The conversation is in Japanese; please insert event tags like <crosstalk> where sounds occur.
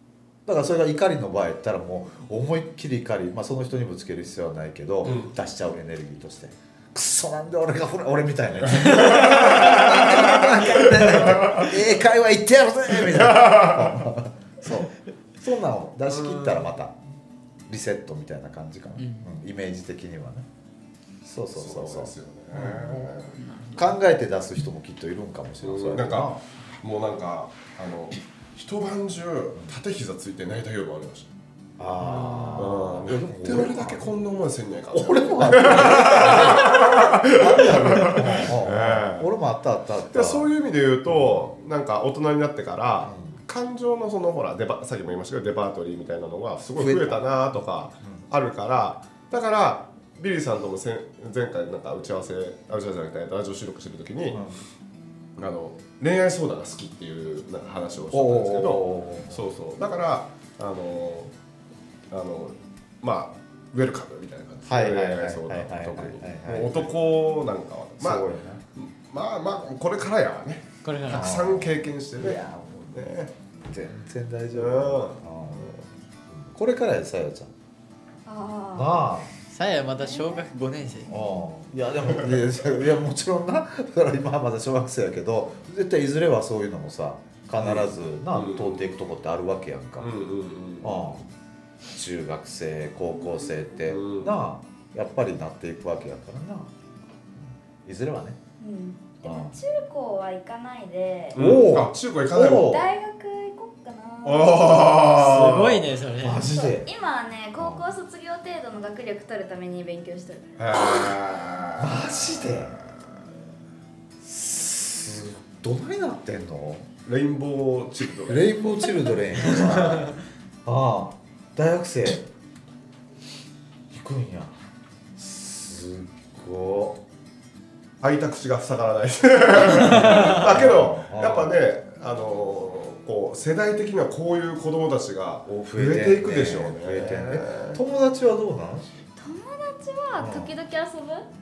からそれが怒りの場合やったらもう思いっきり怒り、まあ、その人にぶつける必要はないけど、うん出しちゃうエネルギーとしてくそなんで俺がほら俺みたい <laughs> なやつええ会話行ってやるぜみたいなそうそんなの出し切ったらまたリセットみたいな感じかな、うんうんイメージ的にはねそうそうそうそうですよね考えて出す人もきっといるんかもしれない、うんなんかもうなんかあの一晩中縦膝ついて泣いた夜もありましたああでも俺だけこんな思いせんねえか俺もあった俺もあったあったあったでそういう意味で言うとなんか大人になってから、感情のそのほらデパさっきも言いましたけどデパートリーみたいなのがすごい増えたなとかあるから、だからビリーさんともせん前回なんか打ち合わせあ打ち合わせじゃなくてラジオ収録してる時に、あの恋愛相談が好きっていうなんか話をしてたんですけどおーそうそうだからあのあのまあウェルカムみたいな感じではいはいはいはい恋愛相談特にはいはいはいはいもう男なんかはまあすごいなまあまあこれからやわねこれかたらくさん経験していねやもうね全然大丈う夫んうんこれからやさよちゃんあああさやまだ小学5年生うんいやでもいやいやもちろんなだから今はまだ小学生やけど絶対いずれはそういうのもさ必ずな、うん通っていくとこってあるわけやんか、うんうんうんうん中学生高校生って、うんなあやっぱりなっていくわけやからなうんいずれはねーうんであも中高は行かないでんおーあ中高行かないもんおー大学行こっかなあーすごいねそれマジで今はね高校卒業程度の学力取るために勉強してるへーマジですどないなってんのレインボーチルドレンレインボーチルドレンあ <laughs> あ大学生行くんやすっご開いた口が塞がらない <laughs> だけどあーやっぱねあのーこう世代的にはこういう子供たちがお増えていくでしょうね増えてんね友達はどうなん友達は時々遊ぶ